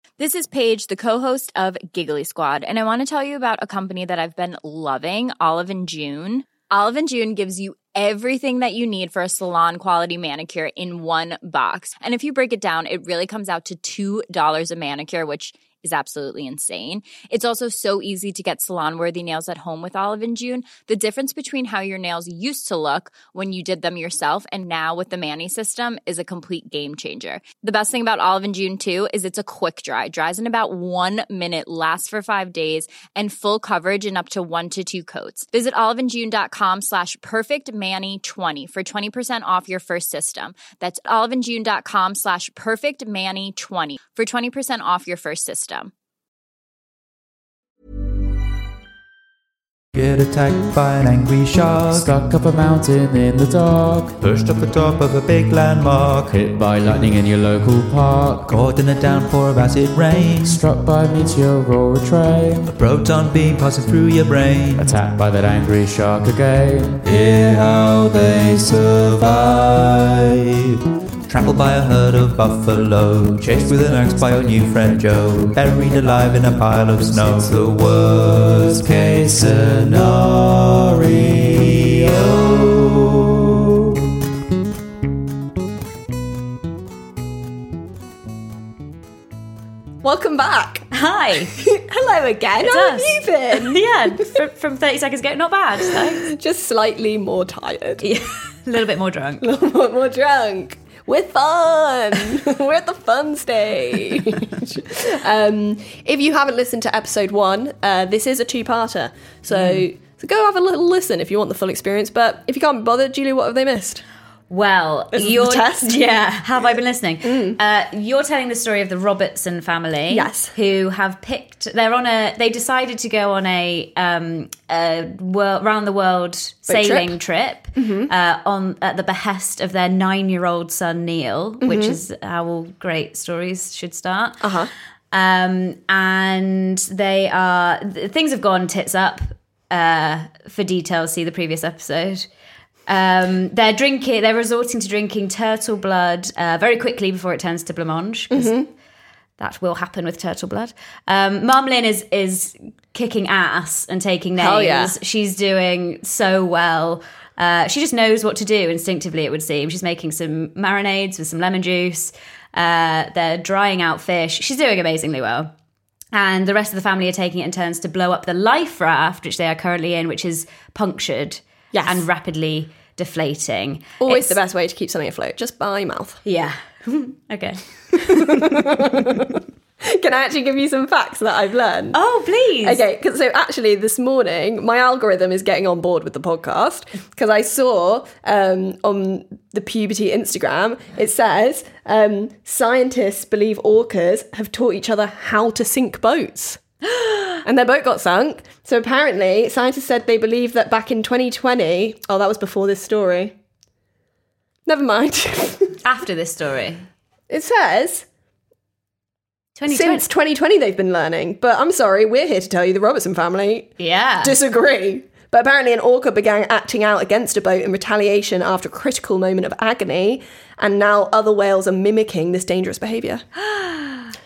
This is Paige, the co-host of Giggly Squad, and I want to tell you about a company that I've been loving, Olive and June. Olive and June gives you everything that you need for a salon quality manicure in one box. And if you break it down, it really comes out to $2 a manicure, which is absolutely insane. It's also so easy to get salon-worthy nails at home with Olive and June. The difference between how your nails used to look when you did them yourself and now with the Manny system is a complete game changer. The best thing about Olive and June too is it's a quick dry. It dries in about 1 minute, lasts for 5 days, and full coverage in up to 1 to 2 coats. Visit oliveandjune.com/perfectmanny20 slash perfectmanny20 for 20% off your first system. That's oliveandjune.com/perfectmanny20 slash perfectmanny20 for 20% off your first system. Get attacked by an angry shark. Stuck up a mountain in the dark. Pushed off the top of a big landmark. Hit by lightning in your local park. Caught in a downpour of acid rain. Struck by a meteor or a train. A proton beam passing through your brain. Attacked by that angry shark again. Hear how they survive. Trampled by a herd of buffalo. Chased with an axe by your new friend Joe. Buried alive in a pile of snow. It's the worst case scenario. Welcome back. Hi. Hello again. It's How us. have you been? yeah, from, from 30 seconds ago, not bad. Thanks. Just slightly more tired, a A little bit more drunk. little bit more drunk. We're fun. We're at the fun stage. um, if you haven't listened to episode one, uh, this is a two-parter, so Mm. so go have a little listen if you want the full experience. But if you can't be bothered, Julie, what have they missed? Well, This is the you're test. yeah. Have I been listening? Uh, you're telling the story of the Robertson family, Yes. who have picked. They're on a. They decided to go on a um a world round the world Boat sailing trip, uh, on at the behest of their nine year old son Neil, which is how all great stories should start. Uh huh. Um, and they are th- things have gone tits up. Uh, for details, see the previous episode. Um, they're drinking. They're resorting to drinking turtle blood uh, very quickly before it turns to blancmange. 'cause Mm-hmm. That will happen with turtle blood. Um, Mum Lynn is is kicking ass and taking Hell names. yeah. She's doing so well. Uh, she just knows what to do instinctively. It would seem she's making some marinades with some lemon juice. Uh, they're drying out fish. She's doing amazingly well. And the rest of the family are taking it in turns to blow up the life raft, which they are currently in, which is punctured Yes. and rapidly deflating. Always It's- the best way to keep something afloat, just by mouth. Yeah. okay. Can I actually give you some facts that I've learned? Oh, please. Okay, 'cause- so actually, this morning my algorithm is getting on board with the podcast because I saw um, on the puberty Instagram it says um, scientists believe orcas have taught each other how to sink boats, and their boat got sunk. So apparently, scientists said they believe that back in 2020. Oh, that was before this story. Never mind. After this story. it says 2020. since 2020 they've been learning, but I'm sorry, we're here to tell you the Robertson family yeah. disagree. But apparently, an orca began acting out against a boat in retaliation after a critical moment of agony, and now other whales are mimicking this dangerous behaviour.